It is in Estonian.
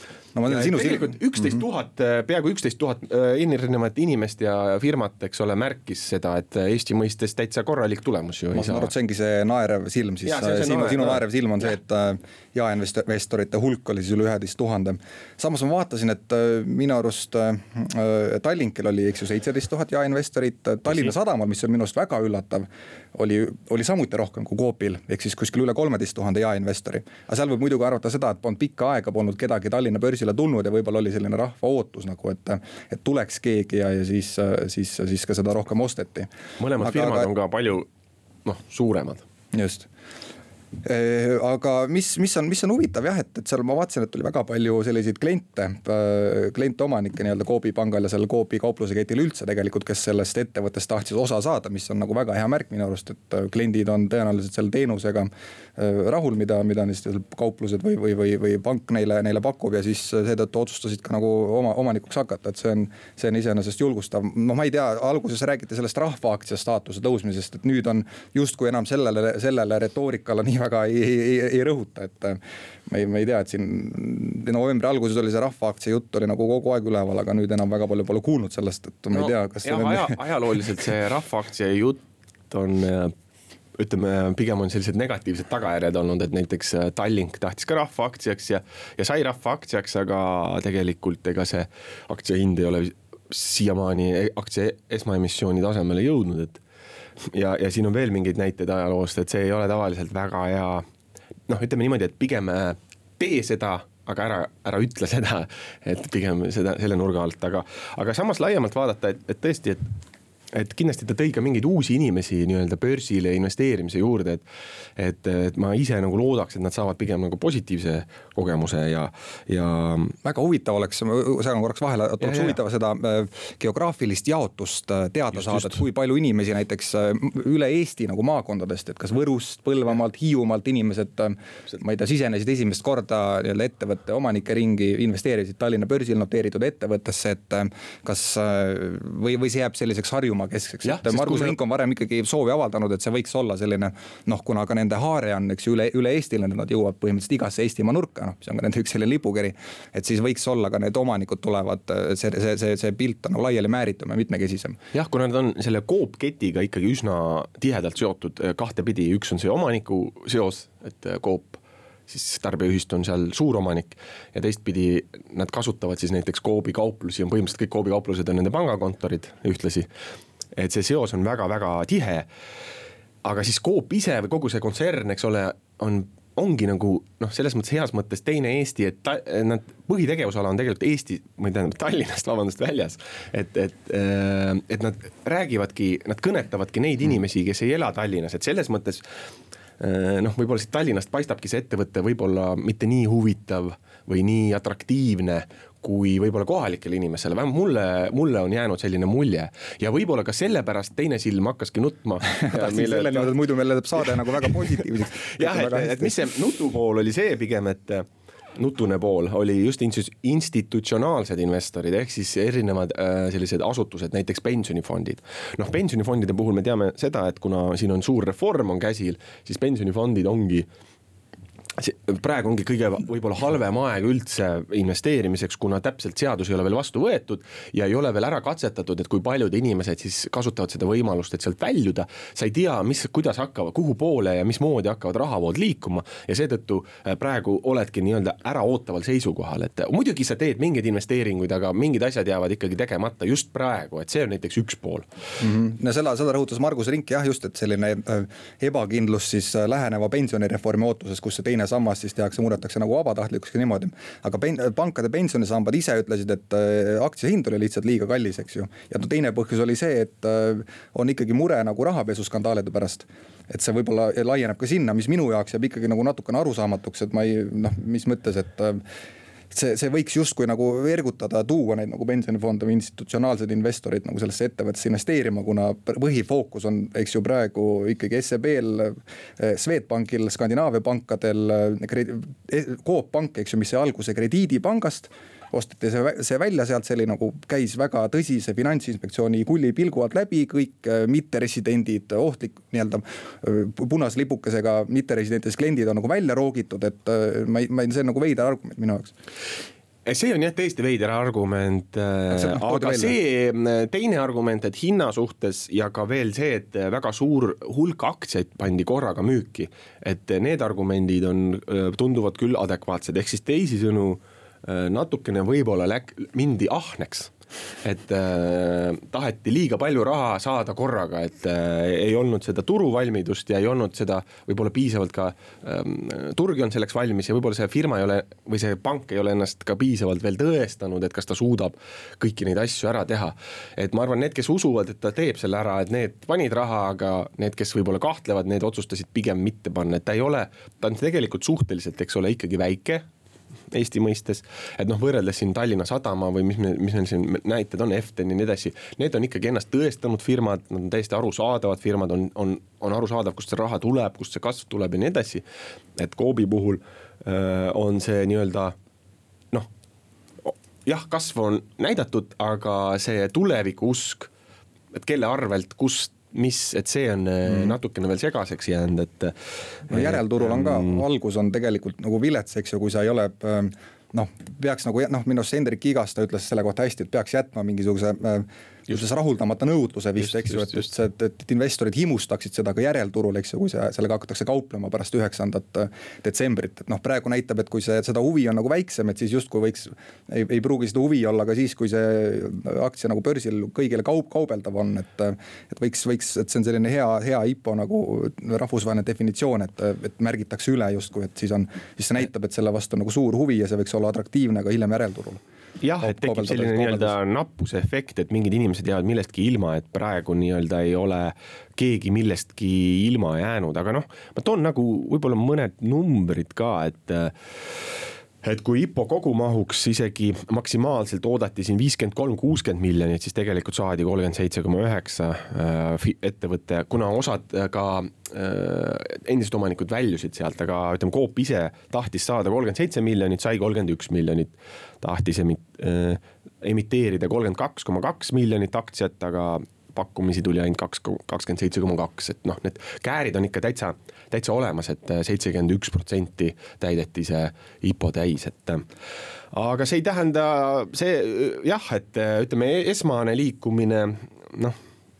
no ma tean sinu tegelikult üksteist mhm. tuhat, äh, peaaegu üksteist tuhat äh, erinevat inimest ja firmat, eks ole, märkis seda, et äh, Eesti mõistes täitsa korralik tulemus ju ma saan aru, et see ongi see naerev silm siis, sinu, sinu naerev silm on see, et jaeinvestorite hulk oli siis üle üheteist tuhande. samas ma vaatasin, et minu arust Tallinkil oli, eks ju, seitseteist tuhat jaeinvestorit, Tallinna Sadamal, mis on minu arust väga üllatav, oli, oli samuti rohkem kui Coopil, ehk siis kuskil üle kolmeteist tuhande jaeinvestori. aga seal võib muidugi arvata seda, et polnud pikka aega polnud kedagi Tallinna börsile tulnud ja võib-olla oli selline rahva ootus nagu, et, et tuleks keegi ja, ja siis, siis, siis ka seda rohkem osteti. mõlemad aga, firmad aga... on ka palju noh, suuremad. just aga mis, mis on, mis on huvitav jah, et, et seal ma vaatasin, et oli väga palju selliseid kliente, äh, klientomanikke nii-öelda Coopi pangal ja sellel Coopi kaupluseketil üldse tegelikult, kes sellest ettevõttest tahtsid osa saada, mis on nagu väga hea märk minu arust, et äh, kliendid on tõenäoliselt selle teenusega rahul, mida, mida siis kauplused või, või, või, või pank neile, neile pakub ja siis seetõttu otsustasid ka nagu oma, omanikuks hakata, et see on, see on iseenesest julgustav. noh, ma ei tea, alguses räägiti sellest rahvaaktsia staatuse tõusmisest, et nüüd on justkui enam sellele, sellele retoorikale nii väga ei, ei, ei rõhuta, et ma ei, ma ei tea, et siin novembri alguses oli see rahvaaktsia jutt oli nagu kogu aeg üleval, aga nüüd enam väga palju pole kuulnud sellest, et ma no, ei tea, kas. jah, aja, ajalooliselt see rahvaaktsia jutt on ütleme, pigem on sellised negatiivsed tagajärjed olnud, et näiteks äh, Tallink tahtis ka rahvaaktsiaks ja, ja sai rahvaaktsiaks, aga tegelikult ega see aktsia hind ei ole siiamaani aktsia esmaemissiooni tasemele jõudnud, et ja, ja siin on veel mingeid näiteid ajaloost, et see ei ole tavaliselt väga hea. noh, ütleme niimoodi, et pigem äh, tee seda, aga ära, ära ütle seda, et pigem seda selle nurga alt, aga, aga samas laiemalt vaadata, et, et tõesti, et et kindlasti ta tõi ka mingeid uusi inimesi nii-öelda börsile investeerimise juurde, et. et, et ma ise nagu loodaks, et nad saavad pigem nagu positiivse kogemuse ja, ja. väga huvitav oleks, ma segan korraks vahele, et oleks huvitav seda äh, geograafilist jaotust äh, teada just, saada, et kui palju inimesi näiteks äh, üle Eesti nagu maakondadest, et kas Võrust, Põlvamaalt, Hiiumaalt inimesed. ma ei tea, sisenesid esimest korda nii-öelda ettevõtte omanike ringi, investeerisid Tallinna börsil noteeritud ettevõttesse, et kas või, või see jääb selliseks harjumuseks Harjumaa keskseks, et Margus Rink on varem ikkagi soovi avaldanud, et see võiks olla selline noh, kuna ka nende haare on, eks ju, üle, üle Eestile, nad jõuavad põhimõtteliselt igasse Eestimaa nurka, noh, see on ka nende üks selline lipukiri. et siis võiks olla ka need omanikud tulevad, see, see, see, see pilt on nagu laiali määritum ja mitmekesisem. jah, kuna nad on selle Coop ketiga ikkagi üsna tihedalt seotud eh, kahtepidi, üks on see omaniku seos, et eh, Coop siis tarbijaühistu on seal suuromanik ja teistpidi nad kasutavad siis näiteks Coopi kauplusi, on põhimõtteliselt kõik Coopi kauplused on nende pangakontorid ühtlasi et see seos on väga-väga tihe. aga siis Coop ise või kogu see kontsern, eks ole, on ongi nagu noh, selles mõttes heas mõttes teine Eesti, et ta, nad põhitegevusala on tegelikult Eesti, või tähendab Tallinnast, vabandust, väljas. et, et, äh, et nad räägivadki, nad kõnetavadki neid mm. inimesi, kes ei ela Tallinnas, et selles mõttes äh, noh, võib-olla siit Tallinnast paistabki see ettevõte võib-olla mitte nii huvitav või nii atraktiivne, kui võib-olla kohalikele inimesele, vähemalt mulle, mulle on jäänud selline mulje. ja võib-olla ka sellepärast teine silm hakkaski nutma tahtsin selle niimoodi, et muidu meil läheb saade nagu väga positiivseks. jah, et, et mis see nutu pool oli see pigem, et nutune pool oli just institutsionaalsed investorid, ehk siis erinevad äh, sellised asutused, näiteks pensionifondid. noh, pensionifondide puhul me teame seda, et kuna siin on suur reform on käsil, siis pensionifondid ongi see praegu ongi kõige võib-olla halvem aeg üldse investeerimiseks, kuna täpselt seadus ei ole veel vastu võetud ja ei ole veel ära katsetatud, et kui paljud inimesed siis kasutavad seda võimalust, et sealt väljuda. sa ei tea, mis, kuidas hakkavad, kuhu poole ja mismoodi hakkavad rahavood liikuma ja seetõttu äh, praegu oledki nii-öelda äraootaval seisukohal, et muidugi sa teed mingeid investeeringuid, aga mingid asjad jäävad ikkagi tegemata just praegu, et see on näiteks üks pool mm. -hmm. no seda, seda rõhutas Margus Rink jah, just, et selline äh, ebakindlus siis äh, läheneva pensionireformi ootuses, kus see teine sammas siis tehakse, muudetakse nagu vabatahtlikuks ja niimoodi. aga pen, pankade pensionisambad ise ütlesid, et äh, aktsia hind oli lihtsalt liiga kallis, eks ju. ja no teine põhjus oli see, et äh, on ikkagi mure nagu rahapesuskandaalide pärast et see võib-olla laieneb ka sinna, mis minu jaoks jääb ikkagi nagu natukene arusaamatuks, et ma ei noh, mis mõttes, et see, see võiks justkui nagu ergutada, tuua neid nagu pensionifonde või institutsionaalsed investorid nagu sellesse ettevõttesse investeerima, kuna põhifookus on, eks ju, praegu ikkagi SEB-l, eh, Swedbankil, Skandinaavia pankadel, eh, Coop Pank, eks ju, mis sai alguse krediidipangast osteti see, see välja sealt, see oli nagu, käis väga tõsise finantsinspektsiooni kullipilgu alt läbi, kõik äh, mitteresidendid, ohtlik nii-öelda äh, punase lipukesega mitteresidentidest kliendid on nagu välja roogitud, et äh, ma ei, ma ei, see on nagu veider argument minu jaoks see on jah tõesti veider argument, aga see teine argument, et hinna suhtes ja ka veel see, et väga suur hulk aktsiaid pandi korraga müüki. et need argumendid on, tunduvad küll adekvaatsed, ehk siis teisisõnu natukene võib-olla läk-, mindi ahneks et äh, taheti liiga palju raha saada korraga, et äh, ei olnud seda turuvalmidust ja ei olnud seda võib-olla piisavalt ka ähm,, turg ei olnud selleks valmis ja võib-olla see firma ei ole või see pank ei ole ennast ka piisavalt veel tõestanud, et kas ta suudab kõiki neid asju ära teha. et ma arvan, need, kes usuvad, et ta teeb selle ära, et need panid raha, aga need, kes võib-olla kahtlevad, need otsustasid pigem mitte panna, et ta ei ole, ta on tegelikult suhteliselt, eks ole, ikkagi väike Eesti mõistes. et noh, võrreldes siin Tallinna Sadama või mis me, mis meil siin näited on, Eften ja nii edasi. Need on ikkagi ennast tõestanud firmad, nad on täiesti arusaadavad firmad, on, on, on arusaadav, kust see raha tuleb, kust see kasv tuleb ja nii edasi. et Coopi puhul öö, on see nii-öelda noh, jah, kasv on näidatud, aga see tulevikuusk, et kelle arvelt, kust mis, et see on mm. natukene veel segaseks jäänud, et. no järelturul on ka mm., algus on tegelikult nagu vilets, eks ju, kui sa ei ole ähm, noh, peaks nagu noh, minu arust Hendrik Igasta ütles selle kohta hästi, et peaks jätma mingisuguse äh, niisuguses rahuldamata nõudluse vist, eks ju, et, et, et, et investorid himustaksid seda ka järelturul, eks ju, kui see, sellega hakatakse kauplema pärast üheksandat äh, detsembrit, et noh, praegu näitab, et kui see, seda huvi on nagu väiksem, et siis justkui võiks, ei, ei pruugi seda huvi olla ka siis, kui see aktsia nagu börsil kõigile kaup, kaubeldav on, et et võiks, võiks, et see on selline hea, hea IPO nagu rahvusvaheline definitsioon, et, et märgitakse üle justkui, et siis on, siis see näitab, et selle vastu on nagu suur huvi ja see võiks olla atraktiivne ka hiljem järelturul jah, et tekib selline nii-öelda nappuse efekt, et mingid inimesed jäävad millestki ilma, et praegu nii-öelda ei ole keegi millestki ilma jäänud, aga noh, ma toon nagu võib-olla mõned numbrid ka, et et kui IPO kogumahuks isegi maksimaalselt oodati siin viiskümmend kolm, kuuskümmend miljonit, siis tegelikult saadi kolmkümmend seitse koma üheksa äh, ettevõte, kuna osad ka äh, endised omanikud väljusid sealt, aga ütleme, Coop ise tahtis saada kolmkümmend seitse miljonit, sai kolmkümmend üks miljonit. tahtis emit-, äh, emiteerida kolmkümmend kaks koma kaks miljonit aktsiat, aga pakkumisi tuli ainult kaks, kakskümmend seitse koma kaks, et noh, need käärid on ikka täitsa, täitsa olemas et, et seitsekümmend üks protsenti täideti see IPO täis, et. aga see ei tähenda see jah, et ütleme, esmane liikumine noh